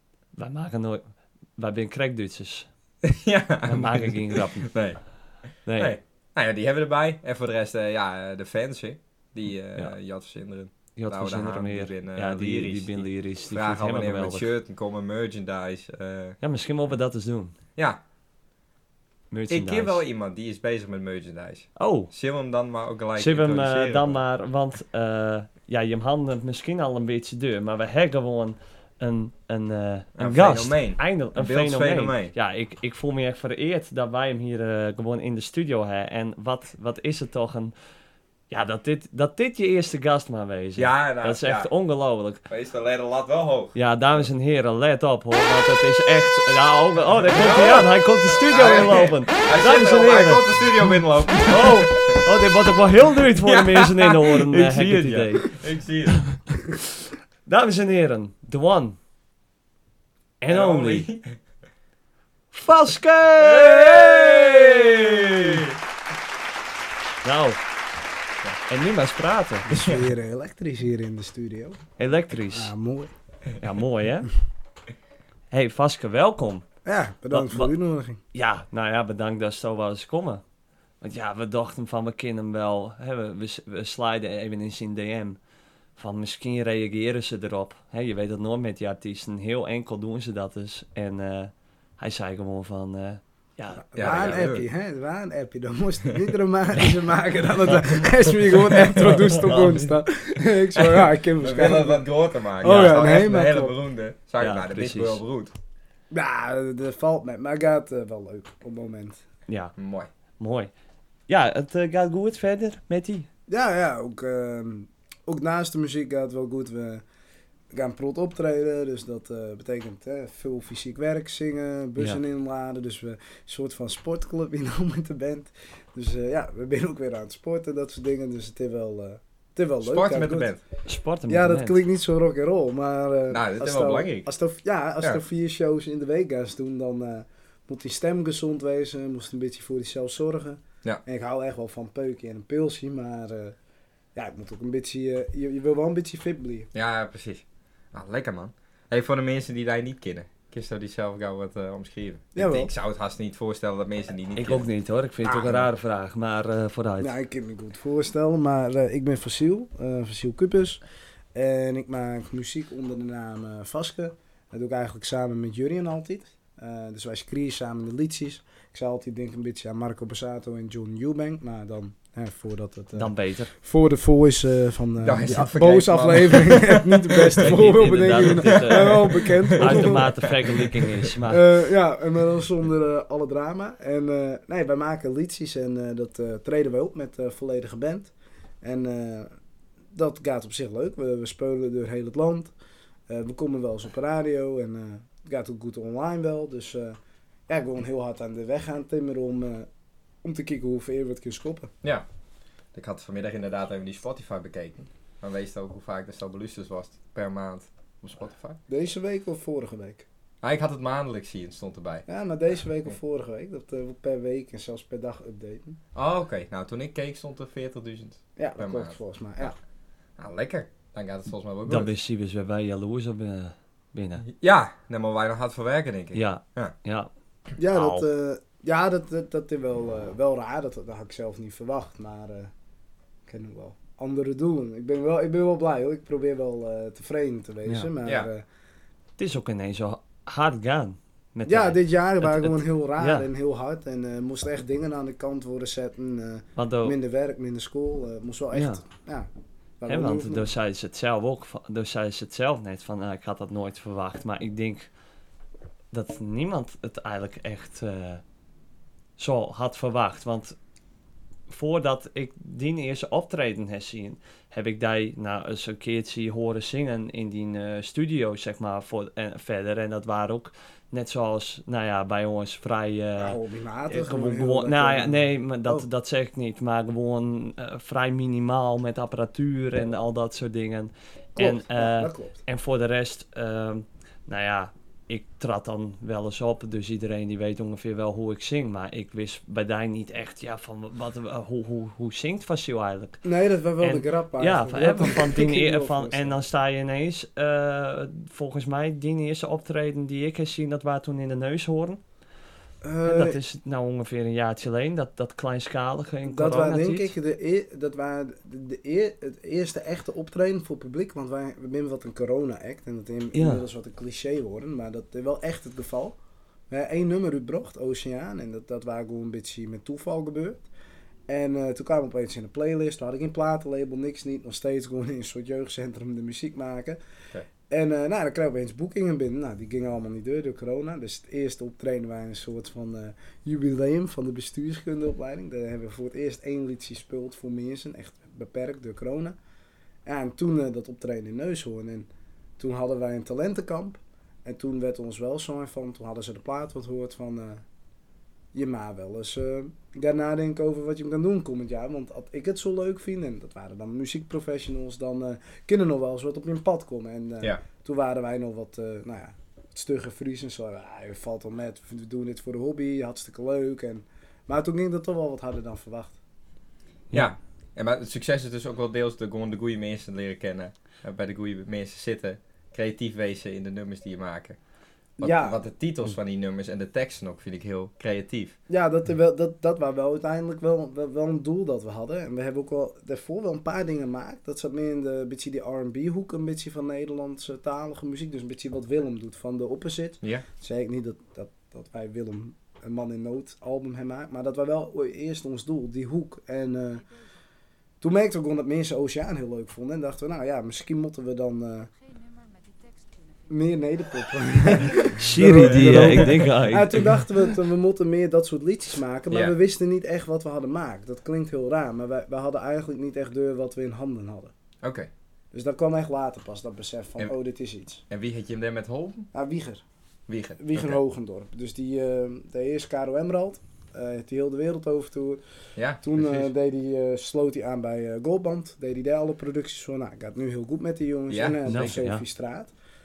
Wij maken nooit... Wij zijn crackduitsers. ja. Wij maken geen grappen. Nee. Nee. Nee. Nou ja, die hebben we erbij. En voor de rest, eh, ja, eh, de fans, hè. Die eh Ja. ja. Jat Sinderen. Die had Nou, voor de zin er Haan, meer. die ben, eh, ja, die, lyrisch. die ben Die lyrisch. Die vindt Vragen helemaal wanneer we met geweldig. shirt en komen, merchandise. eh, Ja, misschien moeten we dat eens doen. ja, ik Merchandise. ken wel iemand die is bezig met merchandise. Oh, Zullen we hem dan maar ook gelijk zullen we hem eh, introduceren? dan maar... Want eh, ja, je handelt misschien al een beetje deur. Maar we hebben gewoon een, een, eh, een, Een gast. fenomeen. Eindelijk een, Een beeldfenomeen. fenomeen. Ja, ik, ik voel me echt vereerd dat wij hem hier eh, gewoon in de studio hebben. En wat, wat is het toch een... Ja, dat dit, dat dit je eerste gast mag wezen. Ja, nou, dat is echt ja. ongelooflijk. Meestal leggen de lat wel hoog. Ja, dames en heren, let op hoor, want het is echt... Ja, oh, oh, daar komt hij aan, hij komt de studio Ah, inlopen. Hij Dames zit en er al, hij heren, komt de studio binnenlopen. oh, oh, dit wordt ook wel heel duur voor de mensen in de oren, ik eh, heb zie ik het het, ja. idee. Ik zie het. Dames en heren, the one and only, Vaske! Nou, en nu maar eens praten, Het is weer eh, elektrisch hier in de studio. elektrisch. Ah, mooi. Ja, mooi hè? Hey Vaske, welkom. Ja, bedankt Wat- voor wat- de uitnodiging. Ja, nou ja, bedankt dat ze zo wel eens komen. Want ja, we dachten van, we kennen hem wel. Hè, we, we, s- we sliden even in zijn DM. Van misschien reageren ze erop. Hè, je weet dat nooit met die artiesten. Heel enkel doen ze dat dus. En eh, hij zei gewoon van, eh, ja, Ja, waar ja, een leuk. appje, hè? Waar een appje. Dan moest het niet dramatischer maken dan het als je gewoon introduced op woensdag. ik zo, ja, ik ken We willen waarschijnlijk... wat door te maken. Oh ja, dat is wel nee, echt maar Een hele klopt. beroemde. Zou ik Ja, nou, dat is precies. wel beroemd. Nou, dat valt met, maar het gaat eh, wel leuk op het moment. ja, Mooi. mooi. Ja, het eh, gaat goed verder met die. Ja, ja, ook, ehm, ook naast de muziek gaat het wel goed. We gaan prot optreden, dus dat eh, betekent eh, veel fysiek werk, zingen, bussen inladen. Dus we een soort van sportclub in al met de band. Dus eh, ja, we zijn ook weer aan het sporten, dat soort dingen. Dus het is wel, eh het is wel leuk. Sporten gaat met de goed. band. Sporten met Ja, de dat band. klinkt niet zo rock and roll, maar... eh, Nou, dit als is wel dan- belangrijk. Als dan- ja, als Ja. er vier shows in de week gaat doen, dan eh, moet die stem gezond wezen, moest een beetje voor jezelf zorgen. Ja. En ik hou echt wel van peukje en een pilsje, maar eh, ja, ik moet ook een beetje, eh, je, je wil wel een beetje fit blijven. Ja, precies. Nou, lekker man. Hey, voor de mensen die jij niet kennen. Kist zou die zelf gauw wat eh, omschrijven. Ik, Jawel. ik zou het haast niet voorstellen dat mensen die niet Ik kennen. ook niet hoor, ik vind het Ah, ook een nee. rare vraag. Maar eh, vooruit. Nou, ik kan me goed voorstellen, maar eh, ik ben Fossiel, eh Fossiel Cupus. En ik maak muziek onder de naam eh, Vaske. Dat doe ik eigenlijk samen met Jurien altijd. Eh, dus wij screenen samen de liedjes. Ik zou altijd denken een beetje aan Marco Bassato en John Eubank, maar dan hè, voordat het... eh, Dan beter. voor de voice eh, van eh Ja, is die het af- verkeerd, boze man. aflevering. Echt niet de beste Ik weet niet, voorbeeldbedenkingen. inderdaad, dat dit, eh, Maar wel bekend. Uitermate vergelijking is, maar... Eh, ja, en maar dan zonder eh, alle drama. En eh, nee, wij maken liedjes en eh, dat eh, treden we op met eh volledige band. En eh, dat gaat op zich leuk. We, we spelen door heel het land. Eh, we komen wel eens op radio en eh, het gaat ook goed online wel. Dus eh ja, gewoon heel hard aan de weg gaan timmeren om, eh, om te kijken hoe ver we het kunnen schoppen. Ja. Ik had vanmiddag inderdaad even die Spotify bekeken. Maar weet je ook hoe vaak de stel belusters was per maand op Spotify? Deze week of vorige week? Ah, ik had het maandelijks zien, stond erbij. Ja, maar deze week of vorige week. Dat eh, wordt per week en zelfs per dag updaten. Oh, oké. Nou, toen ik keek stond er 40.000. Ja, Per dat maand. klopt volgens mij. Ja. Nou, lekker. Dan gaat het volgens mij wel Dan goed. is Sibis weer wij jaloers op eh, binnen. Ja, nee, maar weinig hard voor werken, denk ik. Ja, Ja. ja. Ja, Au. dat, eh, ja dat, dat, dat is wel, eh, wel raar. Dat, dat had ik zelf niet verwacht. Maar eh, ik heb nu wel andere doelen. Ik ben wel, ik ben wel blij hoor. Ik probeer wel eh, tevreden te wezen. Ja. Maar eh, Ja. ja, Het is ook ineens zo hard gaan. Met ja haar. dit jaar waren het- gewoon heel raar ja. en heel hard. En eh moest echt dingen aan de kant worden zetten. eh, Want, ook- minder werk, minder school. eh moest wel echt... Ja. Oh. hè, Waar we want doen. daar zei ze het zelf ook. van- Daar zei ze het zelf net van, nou, ik had dat nooit verwacht. Maar ik denk dat niemand het eigenlijk echt eh, zo had verwacht. Want voordat ik die eerste optreden heb zien, heb ik die nou eens een keertje horen zingen in die eh, studio, zeg maar, voor, en verder. En dat waren ook net zoals, nou ja, bij ons vrij... eh, Ja, hobbymatig. Ja, gewoon, heel gewoon- lekker. nou ja, nee, maar dat, Oh. dat zeg ik niet. Maar gewoon eh, vrij minimaal met apparatuur en al dat soort dingen. Klopt, en, ja, eh, dat klopt. En voor de rest, ehm, nou ja, ik trad dan wel eens op. Dus iedereen die weet ongeveer wel hoe ik zing. Maar ik wist bij Dijn niet echt, ja, van wat, hoe, hoe, hoe zingt Vasil eigenlijk? Nee, dat was wel en- de grap Ja, eigenlijk. van, Dat hè, van, had van ik die niet eer- heel van, en voorgesteld. dan sta je ineens, eh, volgens mij, die eerste optreden die ik heb zien, dat was toen in de neushoorn. Eh, dat is nou ongeveer een jaartje alleen, dat, dat kleinschalige in Dat waren denk coronatijd. ik de, eer- dat waren de, de eer- het eerste echte optreden voor het publiek. Want wij we hebben wat een corona-act. En dat is inmiddels wat een cliché worden. Maar dat is wel echt het geval. We hebben één nummer uitbracht, Oceaan. En dat, dat waren gewoon een beetje met toeval gebeurd. En eh, toen kwam ik opeens in de playlist. Toen had ik in platenlabel niks niet. Nog steeds gewoon in een soort jeugdcentrum de muziek maken. Oké. En eh, nou, dan kreeg ik opeens boekingen binnen. Nou, die gingen allemaal niet door door corona. Dus het eerste optreden waren een soort van... eh, jubileum van de bestuurskundeopleiding. Daar hebben we voor het eerst één liedje gespeeld voor mensen. Echt beperkt door corona. Ja, en toen eh, dat optreden in Neushoorn. En toen hadden wij een talentenkamp. En toen werd ons wel zo van... Toen hadden ze de plaat wat hoort van... eh, je ma wel eens eh gaan nadenken over wat je hem kan doen komend jaar. Want als ik het zo leuk vind, en dat waren dan muziekprofessionals... dan eh, kunnen nog wel eens wat op je pad komen. En eh, Ja. toen waren wij nog wat, eh, nou ja, stugge Fries en zo. Ah, je valt al met, we doen dit voor de hobby, hartstikke leuk. En, maar toen ging dat toch wel wat harder dan verwacht. Ja. En maar het succes is dus ook wel deels door gewoon de goede mensen leren kennen. En bij de goede mensen zitten. Creatief wezen in de nummers die je maken. Wat, Ja. Hm. wat de titels van die nummers en de teksten ook vind ik heel creatief. Ja, dat, er wel, dat, dat was wel uiteindelijk wel, wel, wel een doel dat we hadden. En we hebben ook wel daarvoor wel een paar dingen gemaakt. Dat zat meer in de, een beetje die R&B-hoek, een beetje van Nederlandse talige muziek. Dus een beetje wat Willem doet van de opposite. Ja. zei ik niet dat, dat, dat wij Willem een man in nood album hebben gemaakt, maar dat wij wel eerst ons doel, die hoek. En eh, toen merkte ik ook dat mensen Oceaan heel leuk vonden en dachten we, nou ja, misschien moeten we dan eh, meer nederpoppen. Siri, die, Dat- eh, ik denk, ah, ik- Ja, toen dachten we, te- we moeten meer dat soort liedjes maken, maar Ja. we wisten niet echt wat we hadden gemaakt. Dat klinkt heel raar, maar wij, wij hadden eigenlijk niet echt deur wat we in handen hadden. Oké. Dus dat kwam echt later pas, dat besef van, En- oh, dit is iets. En wie had je hem daar met Holm? Ah, Wieger. Wieger. Wieger Oké. Hogendorp. Dus die, eh de eerste Caro Emerald, eh die heel de wereld overtoer. Ja, Toen eh, precies. deed hij, eh, sloot hij aan bij eh Goldband. Deed hij daar alle producties voor. Nou, gaat nu heel goed met die jongens. Ja, en eh, bij zeker, Sophie ja. Straat.